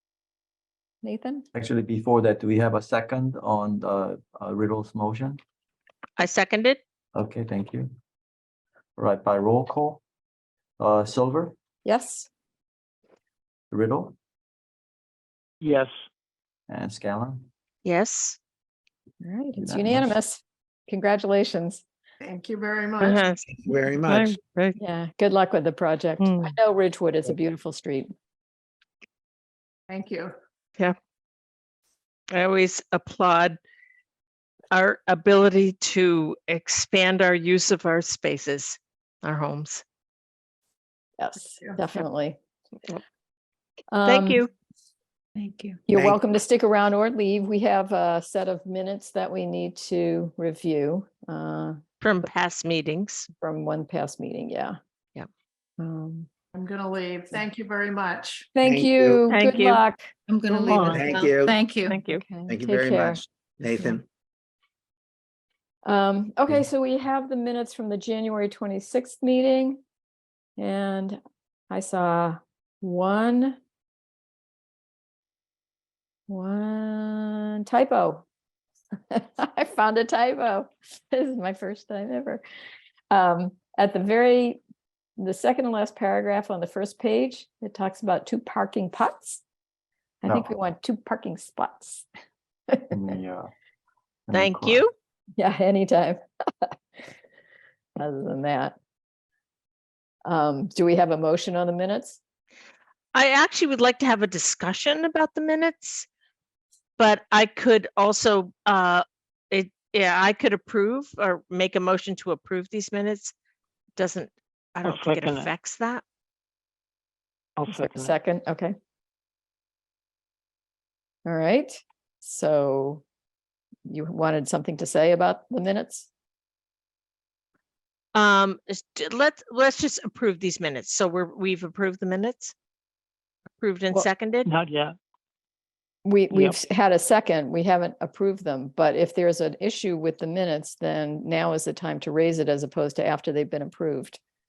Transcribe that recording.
Nathan, Actually, before that, do we have a second on the uh, Riddle's motion? I seconded. Okay, thank you. All Right, by roll call, uh, Silver, yes, Riddle, Yes, and Scanlon. Yes. all right, it's Unanimous. unanimous. Congratulations. Thank you very much. Uh-huh. Very Fine. much. Right. Yeah, good luck with the project. I Mm. know Ridgewood is a beautiful street. Thank you. I always applaud our ability to expand our use of our spaces, our homes. Yes, Yeah. Yep. definitely. Yep. Thank Um, you. Thank you. You're Thank- welcome to stick around or leave. We have a set of minutes that we need to review, uh, From past meetings. from one past meeting, yeah. Yep. Um, I'm gonna leave. Thank you very much. thank Thank you. you, Thank good you. luck. I'm gonna Come leave. on. as Thank well. you. Thank you. Thank you. Okay, Thank you take very care. much, Nathan. Um, okay, Yeah. so we have the minutes from the January twenty-sixth meeting. And I saw one one typo. I found a typo. This is my first time ever. Um, at the very, the second and last paragraph on the first page, it talks about two parking pots. I think we No. Mm. want two parking spots. Yeah. Thank you. Yeah, anytime. Other than that. Um, do we have a motion on the minutes? I actually would like to have a discussion about the minutes. But I could also, uh, it, yeah, I could approve or make a motion to approve these minutes. Doesn't, I I'll don't think it second it. affects that. I'll Is there second a it. Second, okay. All right, so you wanted something to say about the minutes? Um, is- d- let's, let's just approve these minutes. So we're, we've approved the minutes? Approved and Well, seconded? Not yet. We, Yep. we've s- had a second, we haven't approved them, but if there's an issue with the minutes, then now is the time to raise it as opposed to after they've been approved.